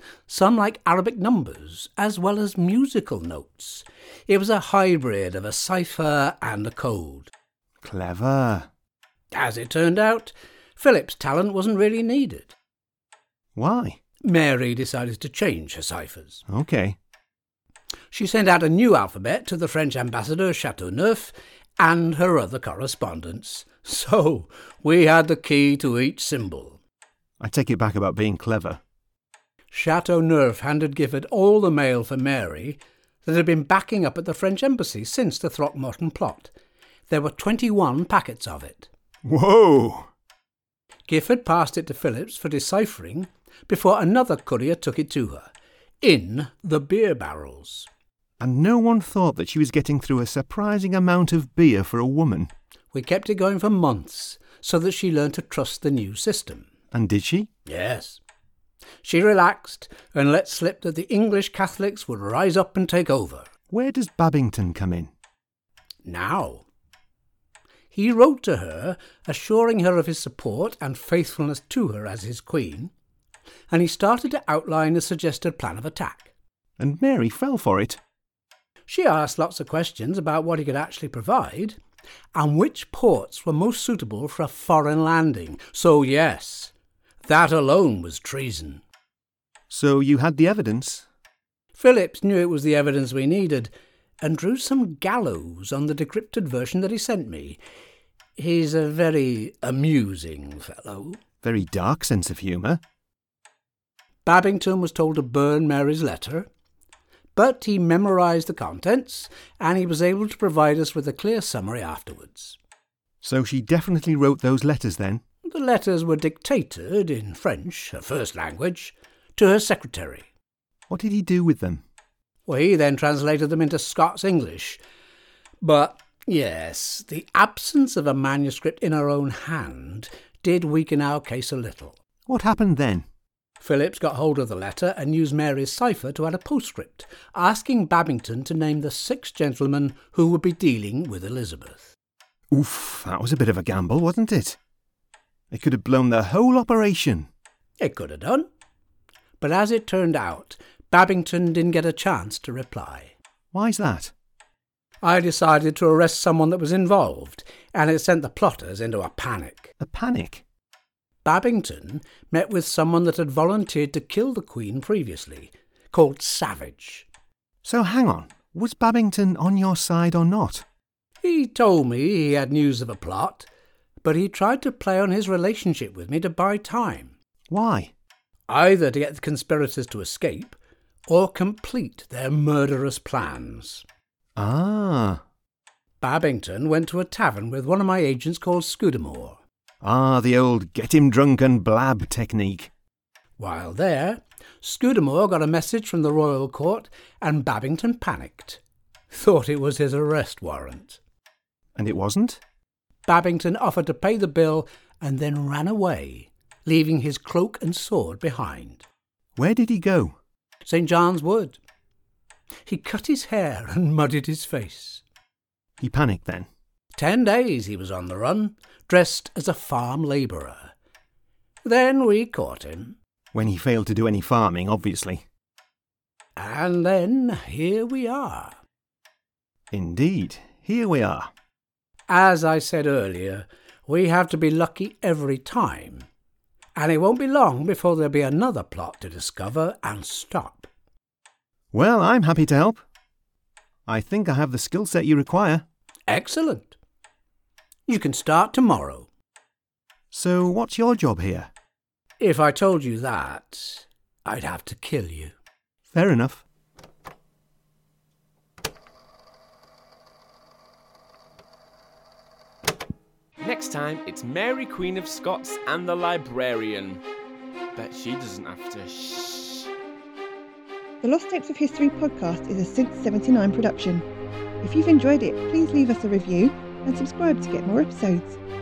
some like Arabic numbers, as well as musical notes. It was a hybrid of a cipher and a code. Clever. As it turned out, Philip's talent wasn't really needed. Why? Mary decided to change her ciphers. Okay. She sent out a new alphabet to the French ambassador Chateauneuf and her other correspondents. So we had the key to each symbol. I take it back about being clever. Chateauneuf handed Gifford all the mail for Mary that had been backing up at the French embassy since the Throckmorton plot. There were 21 packets of it. Whoa! Gifford passed it to Phillips for deciphering before another courier took it to her in the beer barrels. And no one thought that she was getting through a surprising amount of beer for a woman. We kept it going for months so that she learned to trust the new system. And did she? Yes. She relaxed and let slip that the English Catholics would rise up and take over. Where does Babington come in? Now. He wrote to her, assuring her of his support and faithfulness to her as his queen, and he started to outline a suggested plan of attack. And Mary fell for it. She asked lots of questions about what he could actually provide and which ports were most suitable for a foreign landing. So, yes, that alone was treason. So you had the evidence? Phillips knew it was the evidence we needed and drew some gallows on the decrypted version that he sent me. He's a very amusing fellow. Very dark sense of humour. Babington was told to burn Mary's letter, but he memorised the contents and he was able to provide us with a clear summary afterwards. So she definitely wrote those letters then? The letters were dictated in French, her first language, to her secretary. What did he do with them? Well, he then translated them into Scots English. But yes, the absence of a manuscript in her own hand did weaken our case a little. What happened then? Phillips got hold of the letter and used Mary's cipher to add a postscript, asking Babington to name the six gentlemen who would be dealing with Elizabeth. Oof, that was a bit of a gamble, wasn't it? It could have blown the whole operation. It could have done. But as it turned out, Babington didn't get a chance to reply. Why's that? I decided to arrest someone that was involved, and it sent the plotters into a panic. A panic. Babington met with someone that had volunteered to kill the Queen previously, called Savage. So hang on, was Babington on your side or not? He told me he had news of a plot, but he tried to play on his relationship with me to buy time, Why? either to get the conspirators to escape or complete their murderous plans. Ah, Babington went to a tavern with one of my agents called Scudamore. ah, the old get him drunk and blab technique. While there, Scudamore got a message from the royal court and Babington panicked. Thought it was his arrest warrant. And it wasn't? Babington offered to pay the bill and then ran away, leaving his cloak and sword behind. Where did he go? St. John's Wood. He cut his hair and muddied his face. He panicked then. Ten days he was on the run, dressed as a farm labourer. Then we caught him. When he failed to do any farming, obviously. And then here we are. Indeed, here we are. As I said earlier, we have to be lucky every time. And it won't be long before there'll be another plot to discover and stop. Well, I'm happy to help. I think I have the skill set you require. Excellent. You can start tomorrow. So, what's your job here? If I told you that, I'd have to kill you. Fair enough. Next time, it's Mary Queen of Scots and the Librarian. Bet she doesn't have to shh. The Lost Tapes of History podcast is a Since 79 production. If you've enjoyed it, please leave us a review and subscribe to get more episodes.